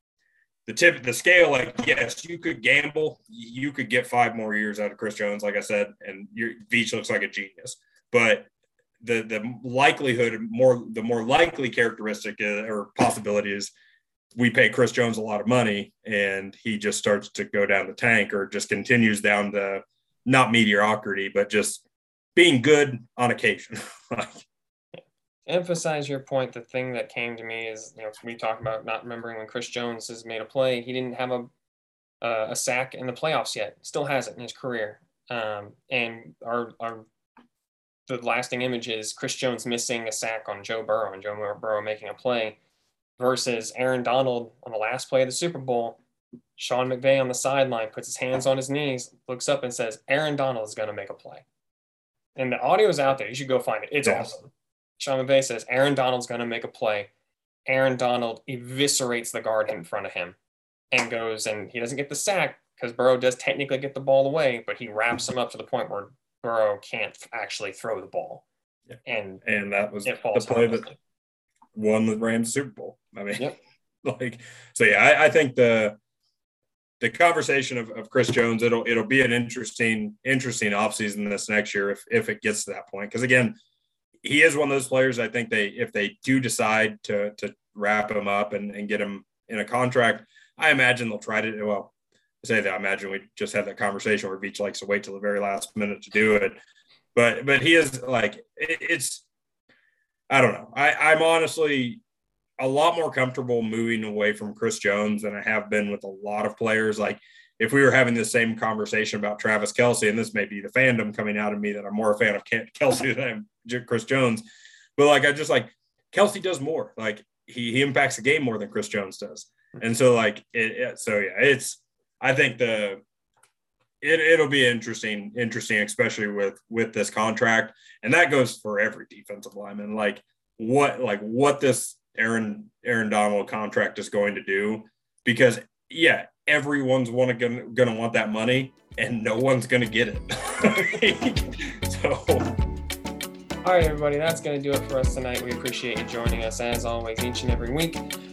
the tip the scale like yes you could gamble you could get five more years out of chris jones like i said and your Veach looks like a genius but the the likelihood more the more likely characteristic uh, or possibility is we pay chris jones a lot of money and he just starts to go down the tank or just continues down the not mediocrity but just being good on occasion emphasize your point. The thing that came to me is, you know, we talk about not remembering when Chris Jones has made a play. He didn't have a uh, a sack in the playoffs yet. Still has it in his career. Um, and our our the lasting image is Chris Jones missing a sack on Joe Burrow and Joe Burrow making a play versus Aaron Donald on the last play of the Super Bowl. Sean McVay on the sideline puts his hands on his knees, looks up and says, Aaron Donald is going to make a play. And the audio is out there. You should go find it. It's awesome. Sean McVay says Aaron Donald's going to make a play. Aaron Donald eviscerates the guard in front of him and goes, and he doesn't get the sack because Burrow does technically get the ball away, but he wraps him up to the point where Burrow can't actually throw the ball. Yeah. And and that was the play that won the Rams Super Bowl. I mean, yep. like so yeah, I, I, think the the conversation of, of Chris Jones, it'll it'll be an interesting, interesting offseason this next year if if it gets to that point. Because again, he is one of those players. I think they, if they do decide to to wrap him up and, and get him in a contract, I imagine they'll try to. Well, I say that I imagine we just had that conversation where Veach likes to wait till the very last minute to do it. But but he is like it, it's. I don't know. I, I'm honestly a lot more comfortable moving away from Chris Jones than I have been with a lot of players. Like if we were having the same conversation about Travis Kelce, and this may be the fandom coming out of me that I'm more a fan of Kelce than I'm Chris Jones, but like I just like Kelce does more. Like he he impacts the game more than Chris Jones does, hmm. and so like it, it so yeah, it's I think the it, it'll be interesting, interesting, especially with with this contract, and that goes for every defensive lineman. Like what like what this Aaron Aaron Donald contract is going to do, because yeah, everyone's want to gonna, gonna want that money and no one's gonna get it. so. All right everybody that's going to do it for us tonight. We appreciate you joining us as always each and every week